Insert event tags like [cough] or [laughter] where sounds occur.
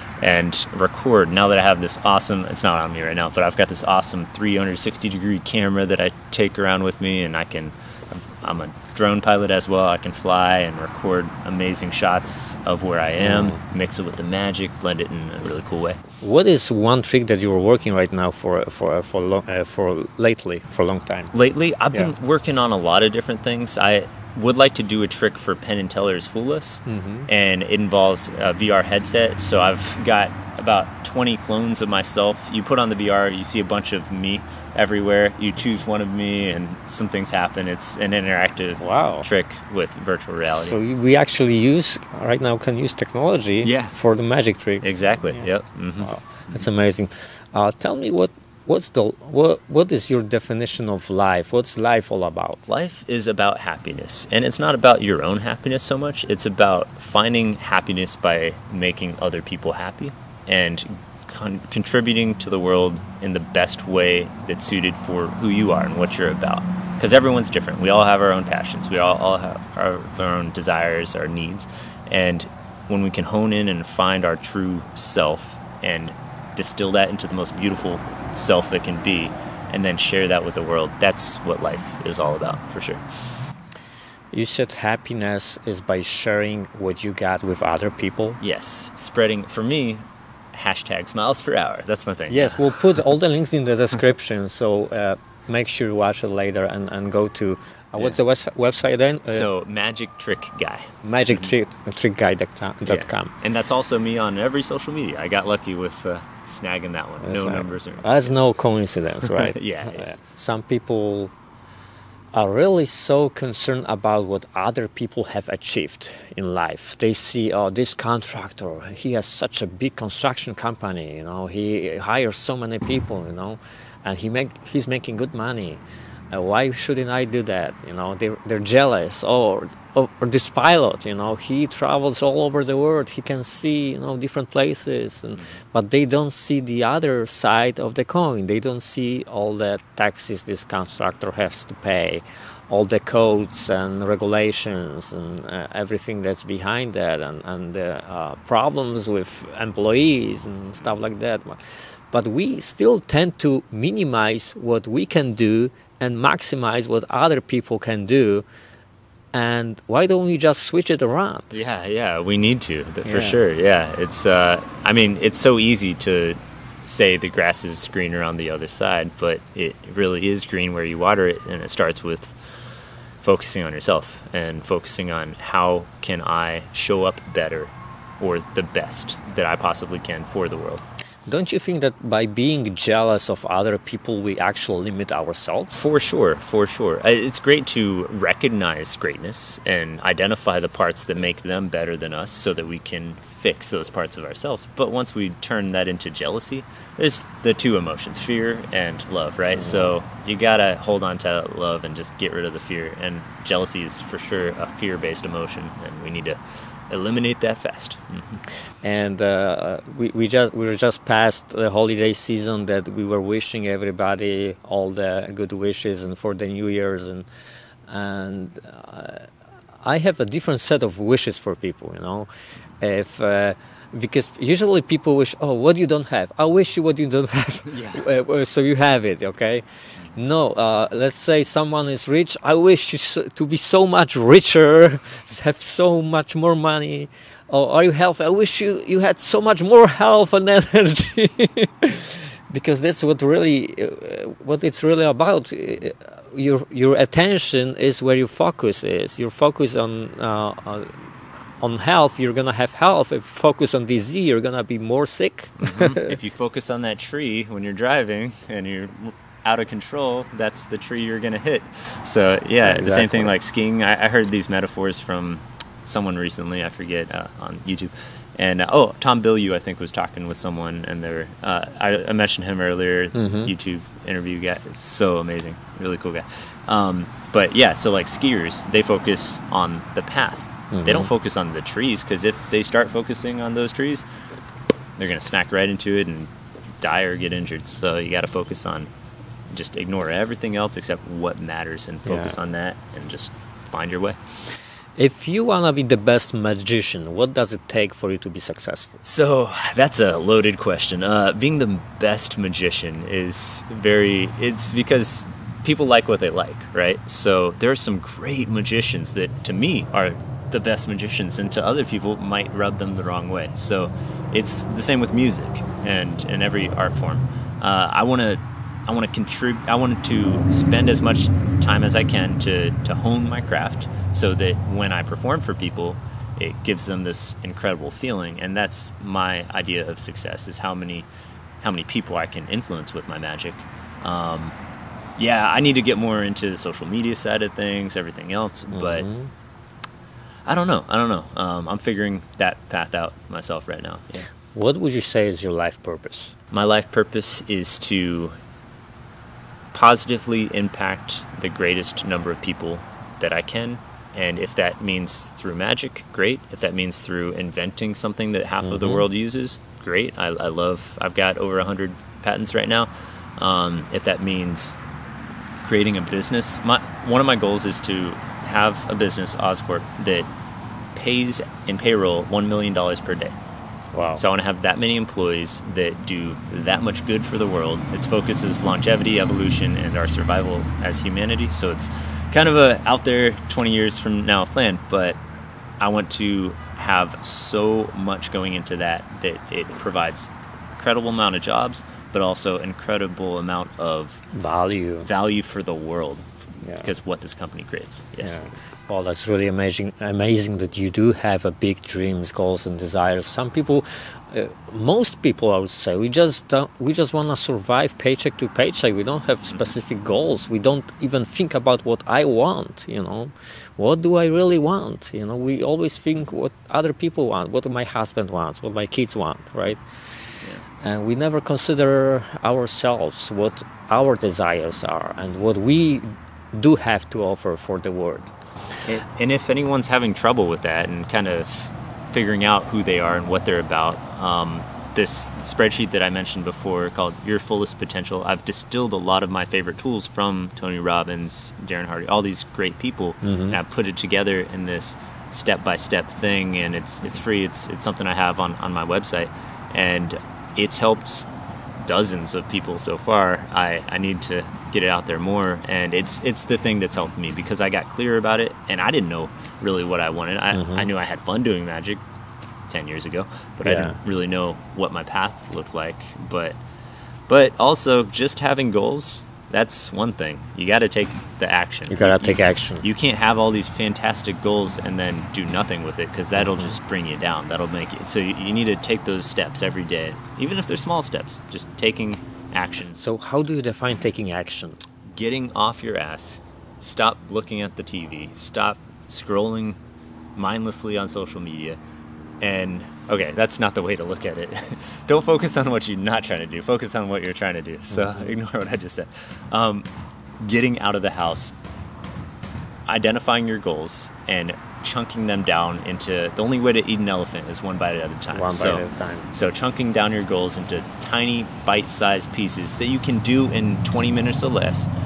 And record now that I have this awesome. It's not on me right now, but I've got this awesome 360 degree camera that I take around with me, and I can. I'm a drone pilot as well. I can fly and record amazing shots of where I am, mix it with the magic, blend it in a really cool way. what is one trick that you're working right now for for for long, uh, for lately for a long time Lately, I've been working on a lot of different things. I would like to do a trick for Penn and Teller's Fool Us, and it involves a VR headset. So I've got about 20 clones of myself. You put on the VR, you see a bunch of me everywhere. You choose one of me, and some things happen. It's an interactive Wow. trick with virtual reality. so we actually use right now can use technology Yeah. for the magic tricks exactly. Yeah. Yep. hmm Wow, that's amazing. Uh, tell me what what's the what what is your definition of life? What's life all about? Life is about happiness and it's not about your own happiness so much. It's about finding happiness by making other people happy and con- contributing to the world in the best way that's suited for who you are and what you're about. Because everyone's different. We all have our own passions. We all, all have our, our own desires our needs. And when we can hone in and find our true self and distill that into the most beautiful self it can be and then share that with the world that's what life is all about for sure you said happiness is by sharing what you got with other people yes spreading for me hashtag smiles per hour that's my thing yes we'll put all the [laughs] links in the description so uh, make sure you watch it later and, and go to uh, what's the website then? Uh, so Magic Trick Guy. Magic Trick Trickguy.com. Yeah. And that's also me on every social media. I got lucky with uh, snagging that one. That's no numbers. Or that's no coincidence, [laughs] right? yeah. Some people are really so concerned about what other people have achieved in life. They see, oh, this contractor, he has such a big construction company, you know, he hires so many people, you know, and he make he's making good money uh, why shouldn't I do that? You know, they're, they're jealous. Or, or, or, this pilot, you know, he travels all over the world. He can see, you know, different places, and, but they don't see the other side of the coin. They don't see all the taxes this constructor has to pay, all the codes and regulations and uh, everything that's behind that, and, and the uh, problems with employees and stuff like that. But we still tend to minimize what we can do and maximize what other people can do and why don't we just switch it around yeah yeah we need to for yeah. sure yeah it's uh, i mean it's so easy to say the grass is greener on the other side but it really is green where you water it and it starts with focusing on yourself and focusing on how can i show up better or the best that i possibly can for the world don't you think that by being jealous of other people, we actually limit ourselves? For sure, for sure. It's great to recognize greatness and identify the parts that make them better than us so that we can fix those parts of ourselves. But once we turn that into jealousy, there's the two emotions fear and love, right? Mm-hmm. So you gotta hold on to love and just get rid of the fear. And jealousy is for sure a fear based emotion, and we need to eliminate that fast. Mm-hmm. And uh, we, we just we were just past the holiday season that we were wishing everybody all the good wishes and for the New Year's and and uh, I have a different set of wishes for people. You know, if uh, because usually people wish, oh, what you don't have. I wish you what you don't [laughs] have, yeah. Uh, so you have it. Okay, no, uh, let's say someone is rich. I wish you to be so much richer, [laughs] have so much more money. Or are you healthy? I wish you, you had so much more health and [laughs] energy. because that's what really, uh, what it's really about. Uh, your your attention is where your focus is. Your focus on uh, on, on health, you're gonna have health. If you focus on disease, you're gonna be more sick. mm-hmm. If you focus on that tree when you're driving and you're out of control, that's the tree you're going to hit. So yeah, exactly. the same thing like skiing. I, I, heard these metaphors from someone recently. I forget uh, on YouTube. And uh, oh, Tom Bilyeu, I think, was talking with someone, and they're uh, I, I, mentioned him earlier. Mm-hmm. YouTube interview guy, so amazing, really cool guy. Um, but yeah, so like skiers, they focus on the path. Mm-hmm. They don't focus on the trees because if they start focusing on those trees, they're gonna smack right into it and die or get injured. So you got to focus on just ignore everything else except what matters and focus yeah. on that and just find your way. If you want to be the best magician, what does it take for you to be successful? So that's a loaded question. Uh, being the best magician is very, it's because people like what they like, right? So there are some great magicians that to me are the best magicians and to other people might rub them the wrong way. So it's the same with music and, and every art form. Uh, I want to I want to contribute. I want to spend as much time as I can to to hone my craft, so that when I perform for people, it gives them this incredible feeling. And that's my idea of success: is how many how many people I can influence with my magic. Um, yeah, I need to get more into the social media side of things, everything else, mm-hmm. but. I don't know. I don't know. Um, I'm figuring that path out myself right now. Yeah. What would you say is your life purpose? My life purpose is to positively impact the greatest number of people that I can. And if that means through magic, great. If that means through inventing something that half of the Mhm. world uses, great. I, I love, I've got over 100 patents right now. Um, if that means creating a business, my, one of my goals is to have a business, Oscorp, that pays in payroll $1 million per day. Wow. So I want to have that many employees that do that much good for the world. Its focus is longevity, evolution, and our survival as humanity. So it's kind of a out there 20 years from now plan, but I want to have so much going into that that it provides incredible amount of jobs, but also incredible amount of value. value for the world Yeah. because what this company creates. Yes. Yeah. Well, that's really amazing. Amazing that you do have a big dreams, goals, and desires. Some people, uh, most people, I would say, we just don't, we just want to survive paycheck to paycheck. We don't have specific goals. We don't even think about what I want. You know, what do I really want? You know, we always think what other people want, what my husband wants, what my kids want, right? And we never consider ourselves, what our desires are, and what we do have to offer for the world. And, if anyone's having trouble with that and kind of figuring out who they are and what they're about, um, this spreadsheet that I mentioned before called Your Fullest Potential, I've distilled a lot of my favorite tools from Tony Robbins, Darren Hardy, all these great people, and I've put it together in this step by step thing, and it's it's free. It's it's something I have on on my website, and it's helped dozens of people so far. I, I need to get it out there more, and it's it's the thing that's helped me because I got clear about it, and I didn't know really what I wanted. I, mm-hmm. I knew I had fun doing magic ten years ago, but I didn't really know what my path looked like. But but also just having goals. That's one thing. You got to take the action. You gotta take action. You can't have all these fantastic goals and then do nothing with it because that'll just bring you down. That'll make it. So you, you need to take those steps every day, even if they're small steps. Just taking action, So, how do you define taking action? getting off your ass, stop looking at the TV, stop scrolling mindlessly on social media, and okay, that's not the way to look at it. [laughs] Don't focus on what you're not trying to do. Focus on what you're trying to do. So ignore what I just said. Um, getting out of the house, identifying your goals, and chunking them down into the only way to eat an elephant is one bite at a time. One bite at a time. So chunking down your goals into tiny bite-sized pieces that you can do in 20 minutes or less.